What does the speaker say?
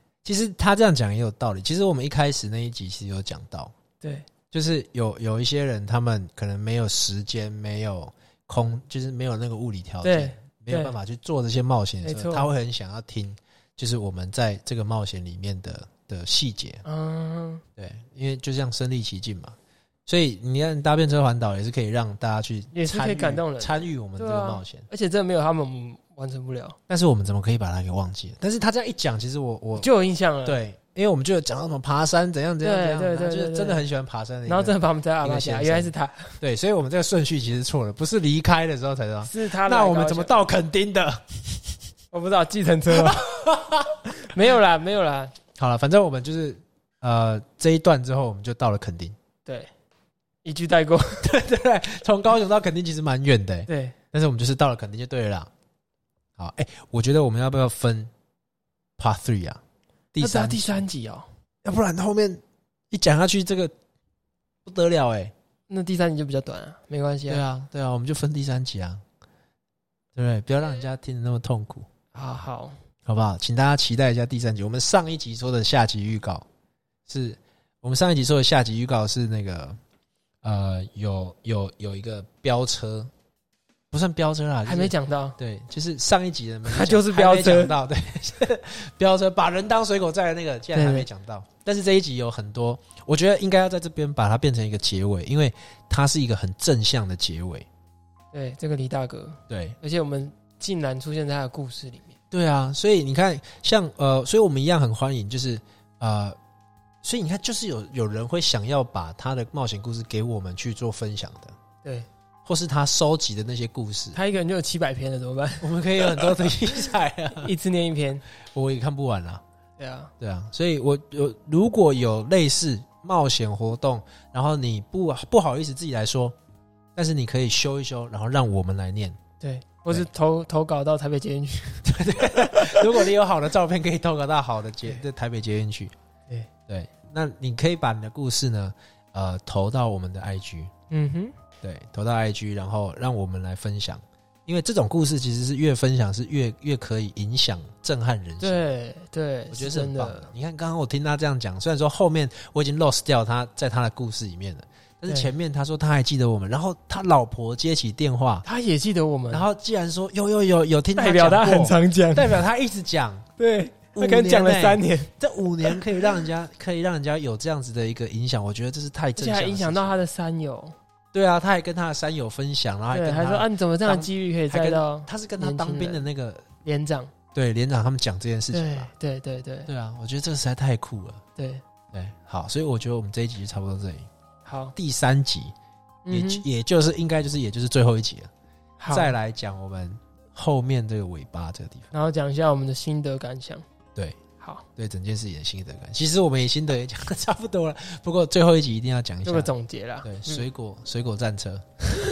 其实他这样讲也有道理。其实我们一开始那一集其实有讲到，对，就是有有一些人，他们可能没有时间，没有空，就是没有那个物理条件对，没有办法去做这些冒险的时没候，错他会很想要听，就是我们在这个冒险里面的的细节。嗯，对，因为就像身临其境嘛，所以你看搭便车环岛也是可以让大家去也是可以参与感动人参与我们这对个啊冒险。而且真的没有他们我们完成不了，但是我们怎么可以把它给忘记？但是他这样一讲，其实我我就有印象了，，对，因为我们就有讲到什么爬山怎样怎样对怎样，对然后对就对是对真的很喜欢爬山的一个然后人。真的把我们带到阿一巴个家，先生原来是他，对，所以我们这个顺序其实错了，不是离开的时候才知道。是他来高啊那雄，我们怎么到垦丁的？我不知道计程 车吗？没有啦，没有啦。好了，反正我们就是呃这一段之后，我们就到了垦丁， 对，一句带过。对不对？从高雄到垦丁其实蛮远的、欸，对，但是我们就是到了垦丁就对了啦。好，哎、我觉得我们要不要分 Part Three 啊？第那是他三第集三集哦，要不然后面一讲下去，这个不得了哎、那第三集就比较短啊，没关系对啊。啊，对啊，我们就分第三集啊，对不对？不要让人家听得那么痛苦，好好，好不好？请大家期待一下第三集。我们上一集说的下集预告是，我们上一集说的下集预告是那个呃，有有有一个飙车，不算飙车啦，就是还没讲到，对，就是上一集的没 讲，他就是飙车还没讲到对， 飙车把人当水果载的那个，竟然还没讲到。但是这一集有很多，我觉得应该要在这边把它变成一个结尾，因为它是一个很正向的结尾。对这个李大哥，对，而且我们竟然出现在他的故事里面，对啊，所以你看，像呃，所以我们一样很欢迎，就是呃，所以你看，就是有有人会想要把他的冒险故事给我们去做分享的，对或是他收集的那些故事， 他一个人就有七百篇了，怎么办？我们可以有很多题材啊， 一次念一篇，我也看不完啦。对啊，对啊，所以我有如果有类似冒险活动，然后你不不好意思自己来说，但是你可以修一修，然后让我们来念。对，或是投投稿到台北捷运去， 如果你有好的照片，可以投稿到好的捷在台北捷运去。对对，那你可以把你的故事呢，呃，投到我们的 IG， 嗯哼，对，投到 IG，然后让我们来分享。因为这种故事其实是越分享是越越可以影响震撼人心。对对，我觉得是是真很棒的的。，你看，刚刚我听他这样讲，虽然说后面我已经 lost 掉他在他的故事里面了，但是对前面他说他还记得我们，然后他老婆接起电话，他也记得我们，然后既然说有有有有听代表他他讲过很，常讲，代表他一直讲，对，五 他可能讲了年欸三年，这五年可以让人家 可以让人家有这样子的一个影响，我觉得这是太而正且向还的影响到事他的山友，情，对啊，他还跟他的山友分享，然后还对，跟还他说啊，你怎么这样的机遇可以还载跟到他是跟他年当轻兵的人那个连长？对连长他们讲这件事情对吧，对对对对啊，我觉得这个实在太酷了，对，对，好，所以我觉得我们这一集就差不多到这里。好，第三集，也嗯就、哼，也就是应该就是也就是最后一集了，好，再来讲我们后面这个尾巴这个地方，然后讲一下我们的心得感想。对好，对整件事情的心得感。其实我们也心得也 讲的差不多了，不过最后一集一定要讲一做个下。总结啦。对，嗯水果、水果战 车，